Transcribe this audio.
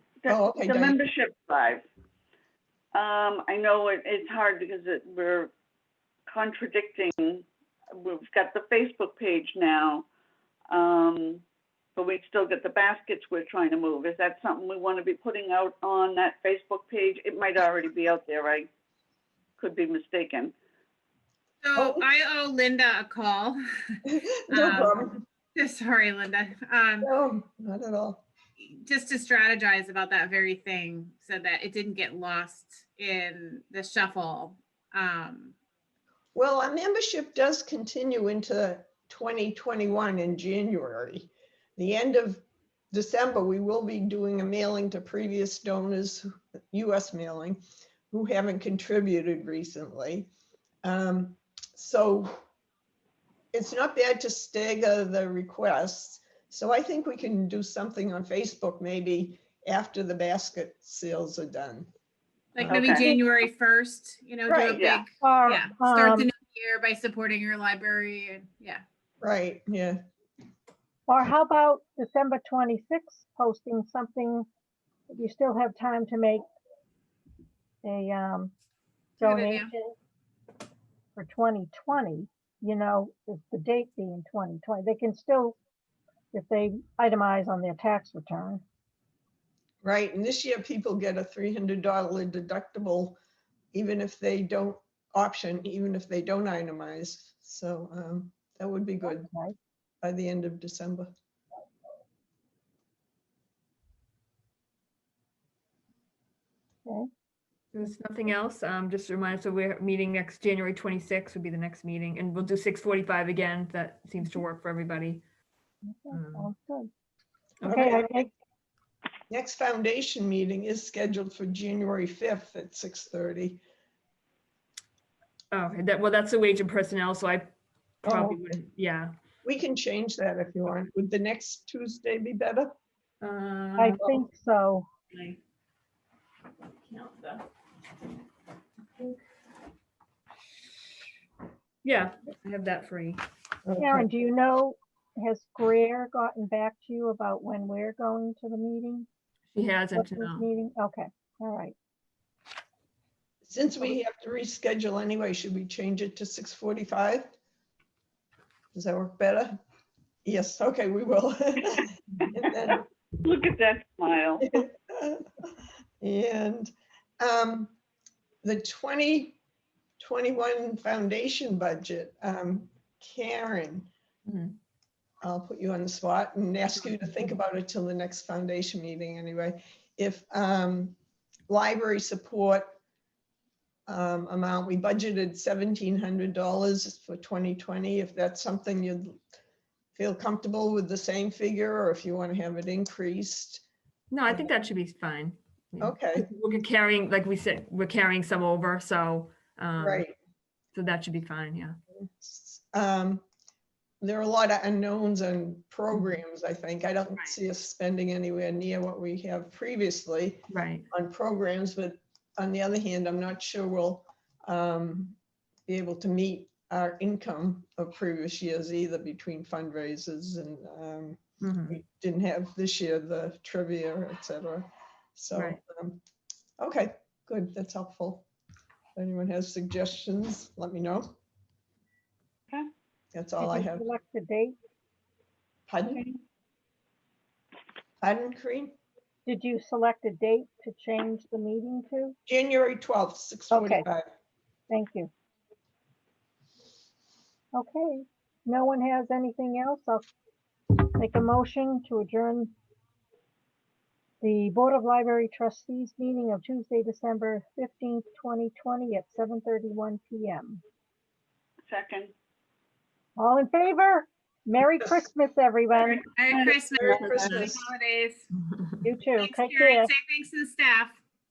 Oh, the okay, the Diane. membership drive. Um, I know it, it's hard because it, we're contradicting, we've got the Facebook page now. Um, but we still get the baskets we're trying to move. Is that something we want to be putting out on that Facebook page? It might already be out there. I could be mistaken. So Oh. I owe Linda a call. No Um, problem. Sorry, Linda. Um, No, not at all. just to strategize about that very thing so that it didn't get lost in the shuffle. Um, Well, our membership does continue into 2021 in January. The end of December, we will be doing a mailing to previous donors, US mailing, who haven't contributed recently. Um, So it's not bad to stagger the requests. So I think we can do something on Facebook maybe after the basket sales are done. like maybe Okay. January 1st, you know, do a Right, big, yeah. yeah, Or, start the um, new year by supporting your library and yeah. Right, yeah. Or how about December 26th, posting something, that you still have time to make a um, Good idea. donation for 2020, you know, with the date being 2020, they can still, if they itemize on their tax return. Right, and this year people get a three hundred dollar deductible, even if they don't option, even if they don't itemize. So um, that would be good okay? by the end of December. There's nothing else. Um, just a reminder, so we're meeting next January twenty-sixth would be the next meeting and we'll do six forty-five again. if That seems Mm-hmm. to work for everybody. Okay, Mm. sounds good. Okay, Okay, I make, next foundation meeting is scheduled for January fifth at six thirty. Okay, Oh, that, well, that's the wage and personnel, so I Oh, probably okay. wouldn't, yeah. We can change that if you want. Would the next Tuesday be better? I Uh, Mm. think so. like- count the- Yeah, I have that free. Karen, Okay. do you know, has Greer gotten back to you about when we're going to the meeting? She um, hasn't, What's this no. Meeting, okay, all right. Since we have to reschedule anyway, should we change it to six forty-five? Does that work better? Yes, okay, we will. And then Look at that smile. And um, the 2021 foundation budget, um, Karen, Mhm. I'll put you on the spot and ask you to think about it till the next foundation meeting anyway. If um, library support um, amount, we budgeted $1,700 for 2020. If that's something you'd feel comfortable with the same figure or if you want to have it increased. No, I think that should be fine. Yeah. Okay, We're carrying, like we said, we're carrying some over, so. um, right. So that should be fine, yeah. s- um, There are a lot of unknowns and programs, I think. I don't Right. see us spending anywhere near what we have previously Right, on programs, but on the other hand, I'm not sure we'll um, be able to meet our income of previous years either between fundraisers and um, mhm, we didn't have this year the trivia, et cetera. So, Right. um, okay, good, that's helpful. If anyone has suggestions, let me know. Okay. That's all I Did you have. Select the date, Pardon? Pardon, Corinne? did you select a date to change the meeting to? January 12th, 6:45. Thank you. Okay, no one has anything else? I'll make a motion to adjourn the Board of Library Trustees meeting of Tuesday, December 15th, 2020 at 7:31 PM. Second. All in favor? Merry Yes. Christmas, everyone. Merry Christmas. Merry Happy Christmas. holidays. You too. Thanks, Take Karen. care. Say thanks to the staff.